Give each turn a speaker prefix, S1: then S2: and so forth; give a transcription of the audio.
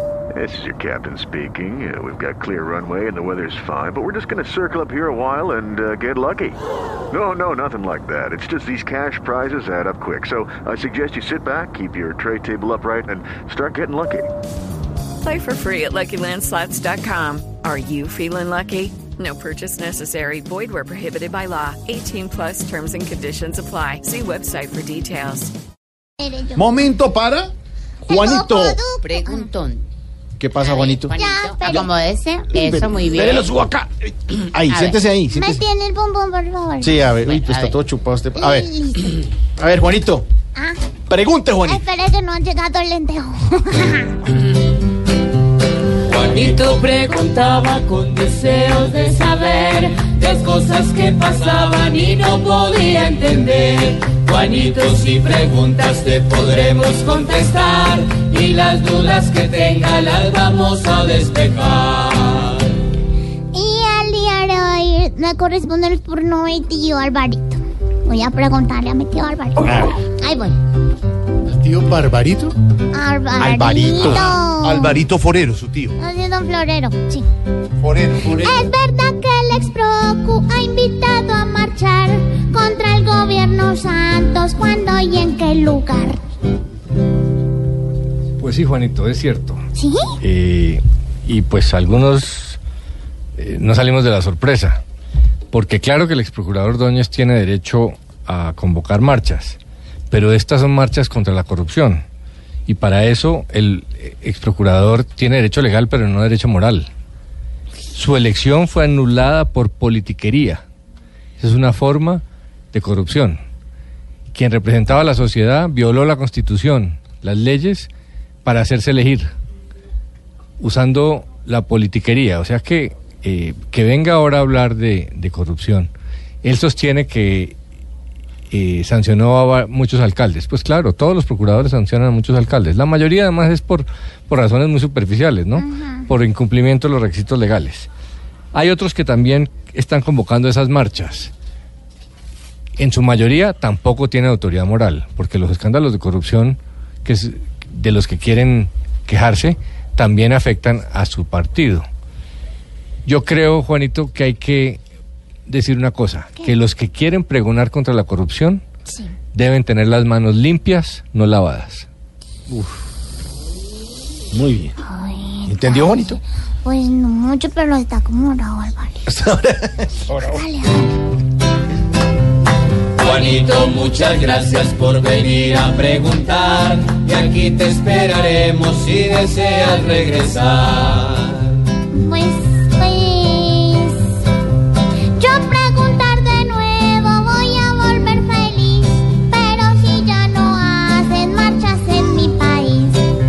S1: This is your captain speaking. Uh, we've got clear runway and the weather's fine, but we're just going to circle up here a while and uh, get lucky. No, no, nothing like that. It's just these cash prizes add up quick. So I suggest you sit back, keep your tray table upright, and start getting lucky.
S2: Play for free at LuckyLandSlots.com. Are you feeling lucky? No purchase necessary. Void where prohibited by law. 18 plus terms and conditions apply. See website for details.
S3: Momento para Juanito.
S4: Preguntón.
S3: ¿Qué pasa, Juanito?
S4: Juanito,
S5: pero-
S4: acomódese. Eso, muy bien.
S3: Dele, lo subo acá. Ahí,
S4: A
S3: siéntese ahí.
S5: Me
S3: Siéntese.
S5: tiene el bombón, por favor.
S3: Sí, a ver. Uy,
S4: Bueno,
S3: pues
S4: a
S3: está
S4: ver.
S3: todo chupado este. A ver,
S5: Listo.
S3: a ver, Juanito.
S5: Ah,
S3: Pregunte, Juanito.
S5: espere que no han llegado el lentejo.
S6: Juanito preguntaba con deseos de saber las cosas que pasaban y no podía entender. Juanito, si preguntas te podremos contestar y las dudas que tenga las vamos a despejar.
S5: y al día de hoy me corresponde el turno de tío Alvarito. Voy a preguntarle a mi tío Alvarito. Ahí voy.
S7: Tío Barbarito.
S5: Alvarito.
S7: Alvarito Forero, su tío.
S5: No es don Florero, sí.
S7: Forero, Forero.
S5: Es verdad que el exprocu ¿Cuándo y en qué lugar?
S8: Pues sí, Juanito, es cierto.
S5: ¿Sí?
S8: Eh, y pues algunos eh, no salimos de la sorpresa, porque claro que el exprocurador Doñez tiene derecho a convocar marchas, pero estas son marchas contra la corrupción. Y para eso el eh, exprocurador tiene derecho legal, pero no derecho moral. Su elección fue anulada por politiquería. Esa es una forma de corrupción. Quien representaba a la sociedad violó la constitución, las leyes, para hacerse elegir usando la politiquería. O sea que, eh, que venga ahora a hablar de, de corrupción. Él sostiene que eh, sancionó a muchos alcaldes. Pues claro, todos los procuradores sancionan a muchos alcaldes. La mayoría además es por, por razones muy superficiales, ¿no? Por incumplimiento de los requisitos legales. Hay otros que también están convocando esas marchas. En su mayoría tampoco tienen autoridad moral, porque los escándalos de corrupción que es- de los que quieren quejarse también afectan a su partido. Yo creo, Juanito, que hay que decir una cosa, que los que quieren pregonar contra la corrupción
S5: Sí.
S8: deben tener las manos limpias, no lavadas.
S3: Muy bien.
S5: Ay,
S3: ¿Entendió, Juanito?
S5: Pues no mucho, pero está como bravo dale.
S6: Juanito, muchas gracias por venir a preguntar y aquí te esperaremos si deseas regresar.
S5: Pues, pues. Yo preguntar de nuevo voy a volver feliz. Pero si ya no hacen marchas en mi país.